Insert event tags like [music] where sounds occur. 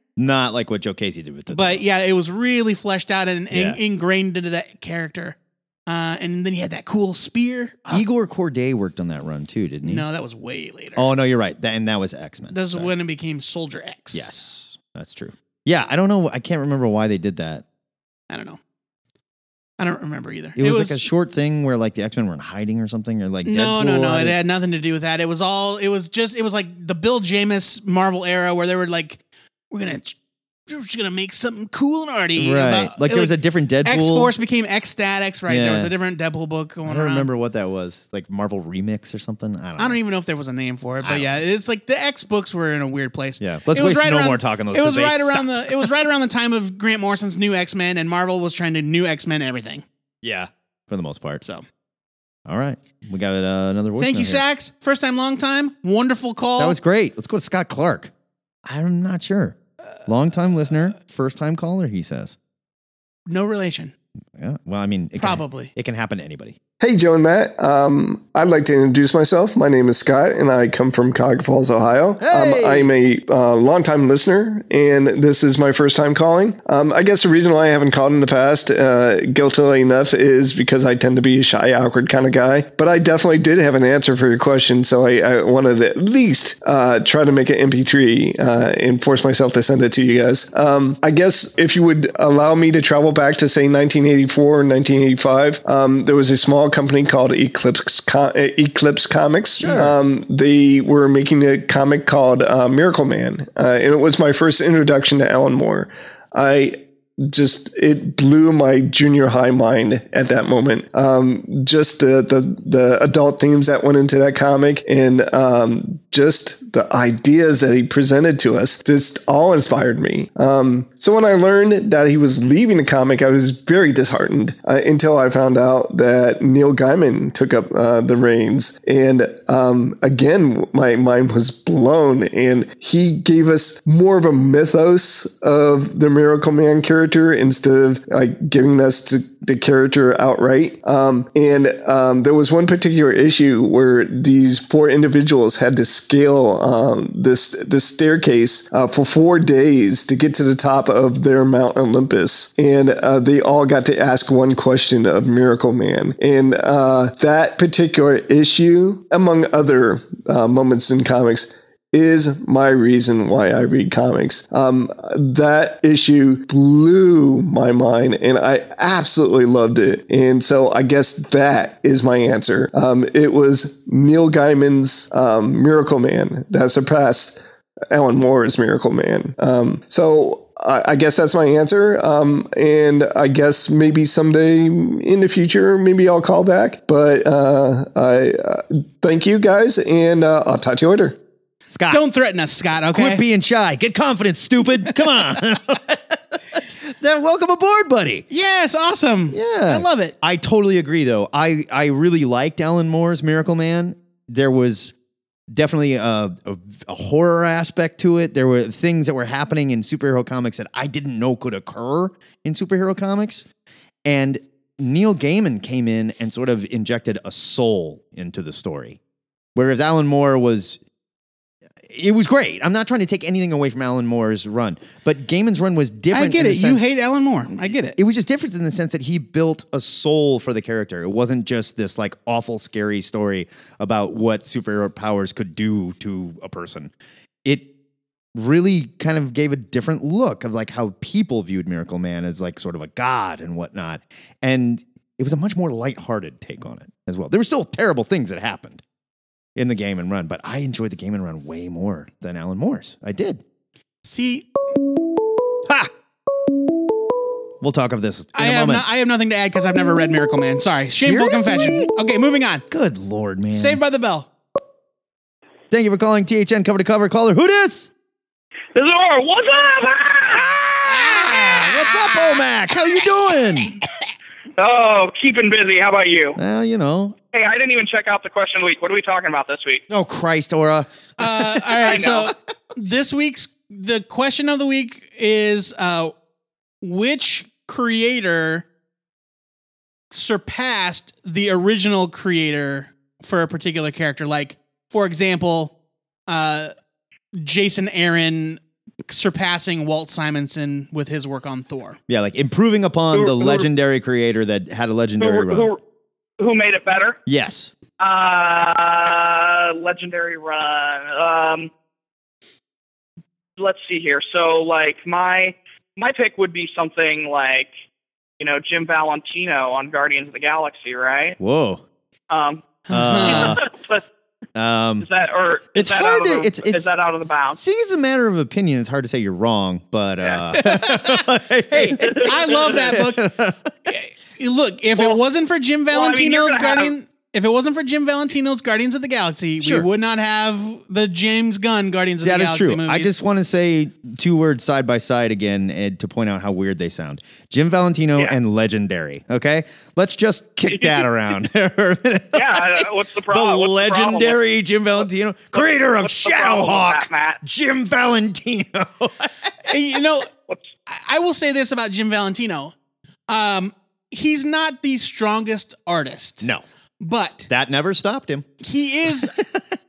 not like what Joe Casey did with the. But yeah, it was really fleshed out and, and Yeah. ingrained into that character. Uh, and then he had that cool spear. Oh, Igor Corday worked on that run too, didn't he? no, that was way later. Oh no, you're right. That, and that was X Men. This is when it became Soldier X. Yes, that's true. Yeah, I don't know. I can't remember why they did that. I don't know. I don't remember either. It, was, like a short thing where like the X Men were in hiding or something, or like No, Deadpool no, no. had It it. had nothing to do with that. It was all. It was just. It was like the Bill Jamis Marvel era where they were like, "We're gonna, we're just gonna make something cool and arty." right? about- like there was a different Deadpool. X Force became X Statics. Right. There was Yeah. a different Deadpool book going I around. don't remember what that was. It's Like Marvel Remix or something. I don't. I know. don't even know if there was a name for it, I but don't yeah, it's like the X books were in a weird place. Yeah, let's It was waste right no around- more talk on those. It was 'cause they right [laughs] around sucked. the it was right around the time of Grant Morrison's new X Men, and Marvel was trying to new X Men everything. yeah, for the most part. So All right. We got uh, another voice. Thank you, note here. Sax. First time, long time. Wonderful call. That was great. Let's go to Scott Clark. I'm not sure. Uh, Long time listener, first time caller, he says. no relation. Yeah. Well, I mean, it Probably. Can, it can happen to anybody. Hey, Joe and Matt. Um, I'd like to introduce myself. My name is Scott, and I come from Cog Falls, Ohio. Um, I'm a uh, longtime listener, and this is my first time calling. Um, I guess the reason why I haven't called in the past, uh, guiltily enough, is because I tend to be a shy, awkward kind of guy. But I definitely did have an answer for your question, so I, I wanted to at least uh, try to make an MP3 uh, and force myself to send it to you guys. Um, I guess if you would allow me to travel back to say 1984 and 1985, um, there was a small company called Eclipse Com- uh, Eclipse Comics. Um, they were making a comic called uh, Miracle Man, uh, and it was my first introduction to Alan Moore. I just it blew my junior high mind at that moment. Um, just the, the the adult themes that went into that comic, and um, just the ideas that he presented to us, just all inspired me. Um, so when I learned that he was leaving the comic, I was very disheartened uh, until I found out that Neil Gaiman took up uh, the reins, and um, again my mind was blown. And he gave us more of a mythos of the Miracle Man character instead of like giving us to the character outright. Um, and um, there was one particular issue where these four individuals had to scale um, this this staircase uh, for four days to get to the top of their Mount Olympus, and uh, they all got to ask one question of Miracle Man. And uh, that particular issue, among other uh, moments in comics, is my reason why I read comics. Um, that issue blew my mind and I absolutely loved it. And so I guess that is my answer. Um, it was Neil Gaiman's um, Miracle Man that surpassed Alan Moore's Miracle Man. Um, so I, I guess that's my answer. Um, and I guess maybe someday in the future, maybe I'll call back. But uh, I uh, thank you guys and uh, I'll talk to you later. Scott. Don't threaten us, Scott, okay? Quit being shy. Get confidence, stupid. Come on. [laughs] then welcome aboard, buddy. Yes, awesome. Yeah. I love it. I totally agree though. I I really liked Alan Moore's Miracle Man. There was definitely a, a, a horror aspect to it. There were things that were happening in superhero comics that I didn't know could occur in superhero comics. And Neil Gaiman came in and sort of injected a soul into the story. Whereas Alan Moore was it was great. I'm not trying to take anything away from Alan Moore's run, but Gaiman's run was different. I get in the it. You sense- hate Alan Moore. I get it. It was just different in the sense that he built a soul for the character. It wasn't just this like awful, scary story about what superhero powers could do to a person. It really kind of gave a different look of like how people viewed Miracle Man as like sort of a god and whatnot. And it was a much more lighthearted take on it as well. There were still terrible things that happened in the game and run, but I enjoyed the game and run way more than Alan Moore's. I did. See, We'll talk of this in I a have, no, moment. I have nothing to add because I've never read Miracle Man. Sorry. Shameful confession. Okay, moving on. Good lord, man. Saved by the Bell. Thank you for calling THN cover to cover. Caller, who dis? What's up? Ah! What's up, Omac? How you doing? Oh, keeping busy. How about you? Well, you know. Hey, I didn't even check out the question of the week. What are we talking about this week? Oh Christ, Aura. Uh, all right. So this week's the question of the week is uh, which creator surpassed the original creator for a particular character? Like, for example, uh, Jason Aaron surpassing Walt Simonson with his work on Thor. Yeah, like improving upon Who- the who- legendary creator that had a legendary Who, run. who, who made it better? Yes. Uh, legendary run. Um, let's see here. So, like my my pick would be something like you know Jim Valentino on Guardians of the Galaxy, right? Whoa. Um, Uh, [laughs] um, is that or is It's that out hard of to- the, it's- it's- is that out of the bounds? See, it's a matter of opinion. It's hard to say you're wrong, but uh, [laughs] [laughs] Hey, I love that book. Look, if it wasn't for Jim Well, I mean, Valentino's you're gonna have- Guardian, If it wasn't for Jim Valentino's Guardians of the Galaxy, Sure. we would not have the James Gunn Guardians of That the is Galaxy true. movies. I just want to say two words side by side again Ed, to point out how weird they sound. Jim Valentino and legendary. Okay, let's just [laughs] kick that around. [laughs] yeah, uh, what's the problem? the What's the problem? legendary Jim Valentino, creator of Shadowhawk, [laughs] Jim Valentino. you know, I- I will say this about Jim Valentino. Um, he's not the strongest artist, No, but that never stopped him. he [laughs] is